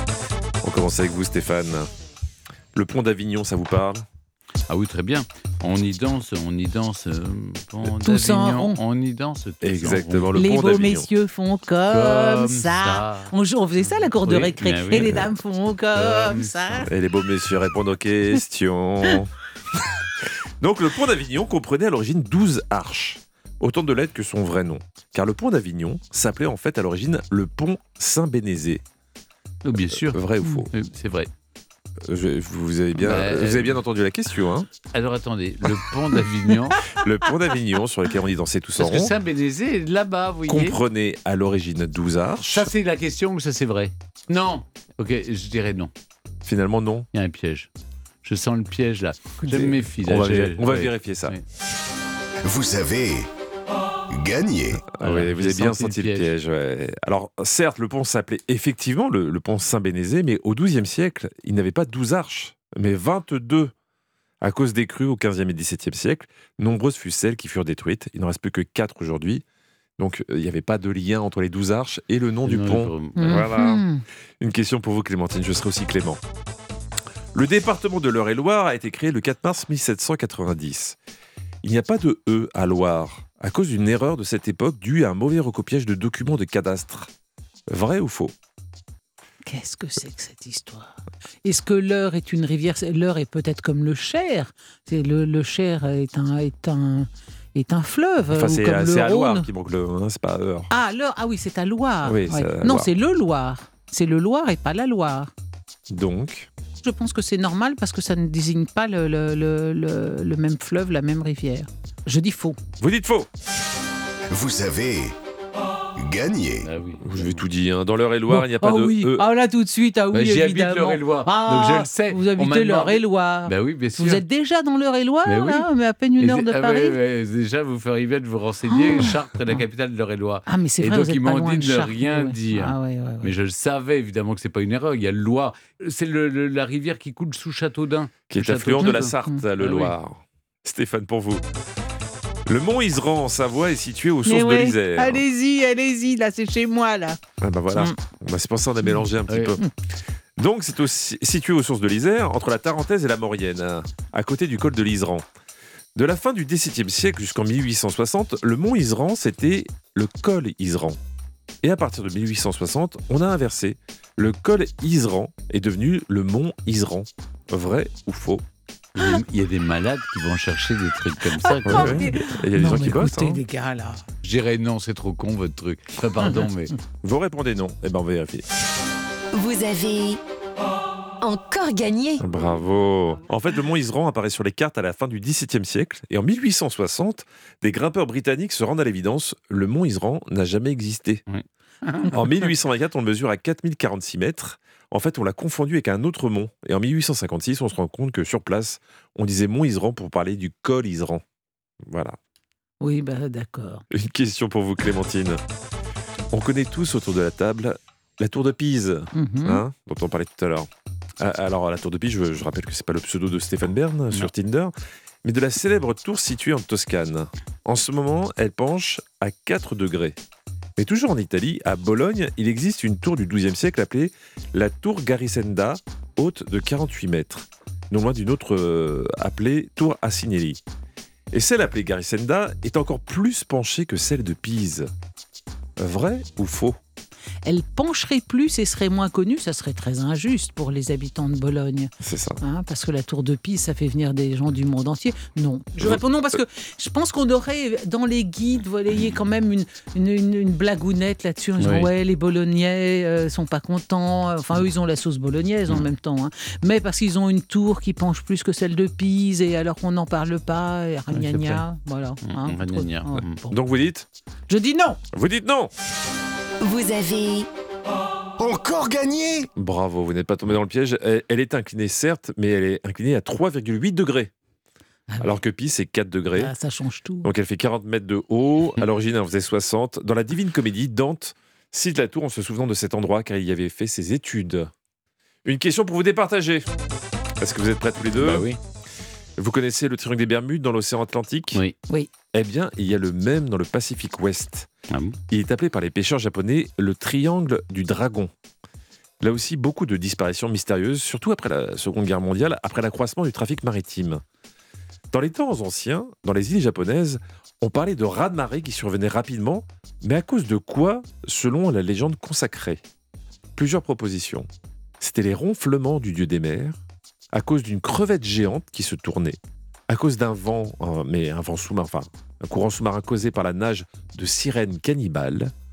On commence avec vous, Stéphane. Le pont d'Avignon, ça vous parle Ah oui, très bien. On y danse, on y danse. euh, pont Tous en d'Avignon, rond. On y danse. tous en rond. Exactement, le Les pont beaux d'Avignon. messieurs font comme, ça. On, jou- on faisait ça à la cour de Oui, récré. mais oui. Et les dames font comme, Comme ça. Et les beaux messieurs répondent aux questions. Donc, le pont d'Avignon comprenait à l'origine 12 arches, autant de lettres que son vrai nom. Car le pont d'Avignon s'appelait en fait à l'origine le pont Saint-Bénézé. Oh, bien sûr. Vrai ou faux Euh, C'est vrai. Je- vous, avez bien, Bah, vous avez bien entendu la question. Hein Alors attendez, le pont d'Avignon. le pont d'Avignon, sur lequel on y dansait tous en parce que rond, Saint-Bénézé est là-bas, vous voyez. comprenait à l'origine 12 arches. Ça, c'est la question ou ça, c'est vrai Non. Ok, je dirais non. Finalement, non. Il y a un piège. Je sens le piège là. Je me méfie. là. On va, J'ai- vér- on va ouais. vérifier ça. Oui. Vous avez gagné. Ah ouais, Voilà, vous j'ai avez bien senti senti le le piège. ouais. Alors, certes, le pont s'appelait effectivement le, le pont Saint-Bénézé, mais au XIIe siècle, il n'avait pas 12 arches, mais 22. À cause des crues au XVe et XVIIe siècle, nombreuses furent celles qui furent détruites. Il n'en reste plus que 4 aujourd'hui. Donc, euh, il n'y avait pas de lien entre les 12 arches et le nom du Non, pont. je- Voilà. Mhm. Une question pour vous, Clémentine. Je serai aussi Clément. Le département de l'Eure-et-Loire a été créé le 4 mars 1790. Il n'y a pas de E à Loire, à cause d'une erreur de cette époque due à un mauvais recopiage de documents de cadastre. Vrai ou faux Qu'est-ce que c'est que cette histoire Est-ce que l'heure est une rivière L'heure est peut-être comme le Cher. C'est le, le Cher est un, est un, est un fleuve. Enfin, Euh, ou c'est euh, comme le c'est à Loire Rhône. qui manque le E, hein, c'est pas Eure. Ah, l'heure, ah oui, c'est à Loire. Oui, c'est à Non, Loire. c'est le Loire. C'est le Loire et pas la Loire. Donc, Je pense que c'est normal parce que ça ne désigne pas le, le- le- le- le même fleuve, la même rivière. Je dis faux. vous dites faux Vous avez gagné. Ah oui. Je vais tout dire. Dans l'Eure-et-Loire, il n'y a pas ah de oui. E. Ah là tout de suite, ah oui, Bah, J'y habite évidemment. l'Eure-et-Loire. Ah, donc je le sais. Vous On m'a habitez demandé- l'Eure-et-Loire. Bah oui, bien sûr. vous êtes déjà dans l'Eure-et-Loire, Mais oui. là, mais à peine une Et heure dé- de ah ouais, Paris. ouais, déjà, vous feriez bien de vous renseigner. Chartres est la capitale de l'Eure-et-Loire. Ah, mais c'est Et vrai, donc, vous êtes ils pas m'ont loin dit de de ne Chartres, rien ouais. dire. Ah ouais, ouais, ouais. Mais je le savais évidemment que c'est pas une erreur. Il y a le Loire. C'est le- le- la rivière qui coule sous Châteaudun. qui est Château affluent de la Thon. Sarthe, Mmh. le Ah oui. Loire. Stéphane, pour vous. Le mont Iseran en Savoie est situé aux Mais sources de ouais, hein. l'Isère. Allez-y, allez-y, là, c'est chez moi, là. Ah bah voilà, Mm. Bah, c'est pour ça qu'on a mélangé un petit Oui. peu. Donc c'est aussi situé aux sources de l'Isère, entre la Tarentaise et la Maurienne, à- à côté du col de l'Iseran. De la fin du XVIIe siècle jusqu'en 1860, le mont Iseran, c'était le col Iseran. Et à partir de 1860, on a inversé. Le col Iseran est devenu le mont Iseran. Vrai ou faux Il y a- Il y a des malades qui vont chercher des trucs comme ça. quoi. Ah, Ouais, ouais. Il y a des non, gens mais qui bossent. écoutez, hein. les gars, là. Je dirais non, c'est trop con votre truc. Enfin, Ah, pardon, mais Vous répondez non. Eh ben on va vérifier. Vous avez encore gagné. Bravo En fait, le mont Iseran apparaît sur les cartes à la fin du XVIIe siècle, et en 1860, des grimpeurs britanniques se rendent à l'évidence, le mont Iseran n'a jamais existé. Oui. en 1824, on le mesure à 4046 mètres. En fait, on l'a confondu avec un autre mont, et en 1856, on se rend compte que sur place, on disait mont Iseran pour parler du col Iseran. Voilà. Oui, bah d'accord. Une question pour vous, Clémentine. On connaît tous autour de la table la tour de Pise Mhm. hein, dont on parlait tout à l'heure. Ah, Alors, à la Tour de Pise, je, je rappelle que c'est pas le pseudo de Stéphane Bern euh, sur Tinder, mais de la célèbre tour située en Toscane. En ce moment, elle penche à 4 degrés. Mais toujours en Italie, à Bologne, il existe une tour du XIIe siècle appelée la Tour Garisenda, haute de 48 mètres, non loin d'une autre euh, appelée Tour Assinelli. Et celle appelée Garisenda est encore plus penchée que celle de Pise. Vrai ou faux Elle pencherait plus et serait moins connue, ça serait très injuste pour les habitants de Bologne, C'est ça. hein, parce que la tour de Pise, ça fait venir des gens du monde entier. Non, je Vous- réponds non, parce que je pense qu'on aurait, dans les guides, vous voyez quand même une, une, une- une blagounette là-dessus, en disant, Oui. ouais, les Bolognais euh, sont pas contents, enfin eux, ils ont la sauce bolognaise Mm. en même temps, hein. mais parce qu'ils ont une tour qui penche plus que celle de Pise, et alors qu'on n'en parle pas, et c'est ragnagna, voilà. Mm, hein, entre- ragnagna, hein, mm. bon. Donc vous dites Je dis non Vous dites non Vous avez Encore gagné. Bravo, vous n'êtes pas tombé dans le piège. Elle, elle est inclinée, certes, mais elle est inclinée à 3,8 degrés. Ah oui. Alors que Pi, c'est 4 degrés. Ah, Oh. Ça change tout. Donc elle fait 40 mètres de haut. À l'origine, elle en faisait 60. Dans la Divine Comédie, Dante cite la tour en se souvenant de cet endroit car il y avait fait ses études. Une question pour vous départager. Est-ce que vous êtes prêts tous les deux Bah oui. Vous connaissez le triangle des Bermudes dans l'océan Atlantique Oui. Eh bien, il y a le même dans le Pacifique Ouest. Ah bon Il est appelé par les pêcheurs japonais le triangle du dragon. Là aussi, beaucoup de disparitions mystérieuses, surtout après la Seconde Guerre mondiale, après l'accroissement du trafic maritime. Dans les temps anciens, dans les îles japonaises, on parlait de rats de marée qui survenaient rapidement, mais à cause de quoi, selon la légende consacrée Plusieurs propositions. C'était les ronflements du dieu des mers, à cause d'une crevette géante qui se tournait, à cause d'un vent, euh, mais un vent sous-marin, enfin, un courant sous-marin causé par la nage de sirènes cannibales